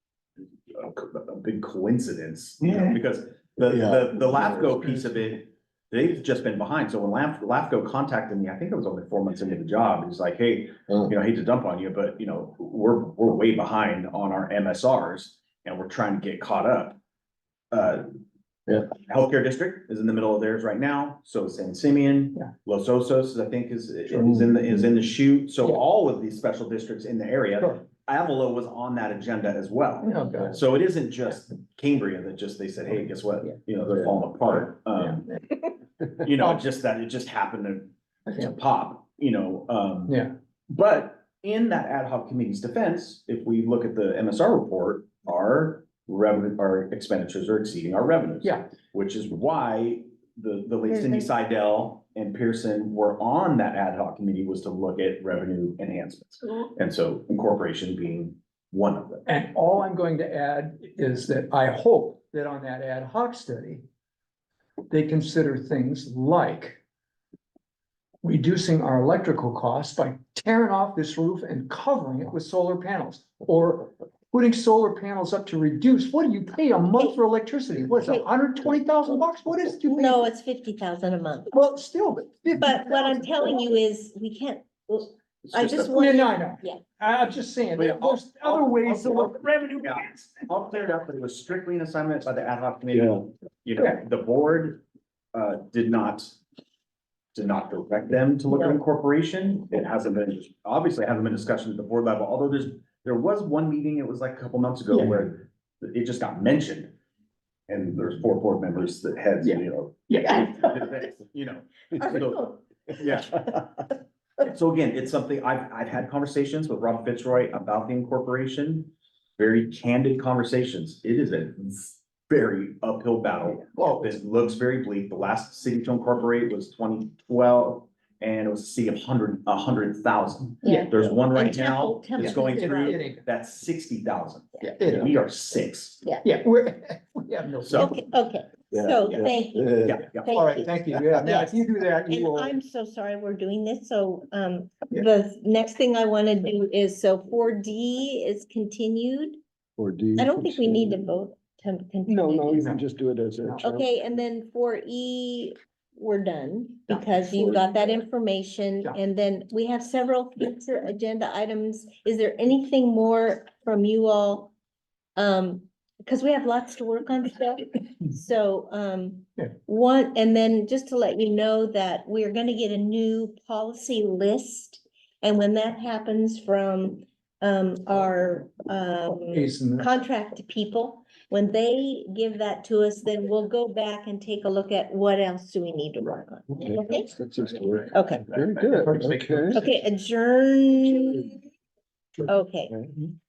a, a big coincidence, you know, Yeah. because the, Yeah. the, the LAFCO piece of it, they've just been behind. So when LAF, LAFCO contacted me, I think it was only four months into the job, he's like, hey, Uh. you know, I hate to dump on you, but you know, we're, we're way behind on our MSRs and we're trying to get caught up. Uh, Yeah. Healthcare district is in the middle of theirs right now, so is San Simeon, Yeah. Los Osos, I think, is, is Sure. in the, is in the chute, so Yeah. all of these special districts in the area. Sure. Avalo was on that agenda as well, Oh, God. so it isn't just Cambria that just, they said, hey, guess what, Yeah. you know, they're falling apart. Um, you know, just that, it just happened to, Yeah. to pop, you know, um. Yeah. But in that ad hoc committee's defense, if we look at the MSR report, our revenue, our expenditures are exceeding our revenues. Yeah. Which is why the, the late There's Cindy a- Seidel and Pearson were on that ad hoc committee was to look at revenue enhancements. And so incorporation being one of them. And all I'm going to add is that I hope that on that ad hoc study, they consider things like reducing our electrical costs by tearing off this roof and covering it with solar panels or putting solar panels up to reduce. What do you pay a month for electricity? What's it, hundred twenty thousand bucks? What is? you pay? No, it's fifty thousand a month, Well, still, but. but what I'm telling you is, we can't, It's I just just a- No, want. no, no. Yeah. I- I'm just saying, But yeah, there's other ways to look at revenue. Yeah. All cleared up, but it was strictly an assignment by the ad hoc committee. Yeah. You know, the board, uh, did not, did not direct them to look at incorporation. It hasn't been, obviously it hasn't been discussion at the board level, although there's, there was one meeting, it was like a couple months ago Yeah. where it just got mentioned. And there's four board members that had, you know, Yeah. you know. so- Oh, yeah. So again, it's something, I've, I've had conversations with Rob Fitzroy about the incorporation, very candid conversations. It is a very uphill battle. Well, This looks very bleak. The last city to incorporate was twenty twelve, and it was a city of hundred, a hundred thousand. Yeah, There's one right And now, Temple- that's Temple going It- through, it ain't- that's sixty thousand. it And ain't. we are six. Yeah, we're, we have no. So- okay, okay, Yeah, so yeah. thank you, Yeah, Yeah, yeah. thank you. All right, thank you. Yeah, now if you do that, you And will. I'm so sorry we're doing this, so, um, Yeah. the next thing I wanna do is, so four D is continued. Or do you? I don't think we need to vote to continue. No, no, you No. can just do it as a. term. Okay, and then four E, we're done, Done. because you got that information, Done. and then we have several future agenda items. Is there anything more from you all? Um, because we have lots to work on still, so, um, Yeah. one, and then just to let you know that we are gonna get a new policy list. And when that happens from, um, our, um Jason, contract to people. When they give that to us, then we'll go back and take a look at what else do we need to work on. Okay, That's that's just work. okay, Very good, okay. okay, adjourn. Okay,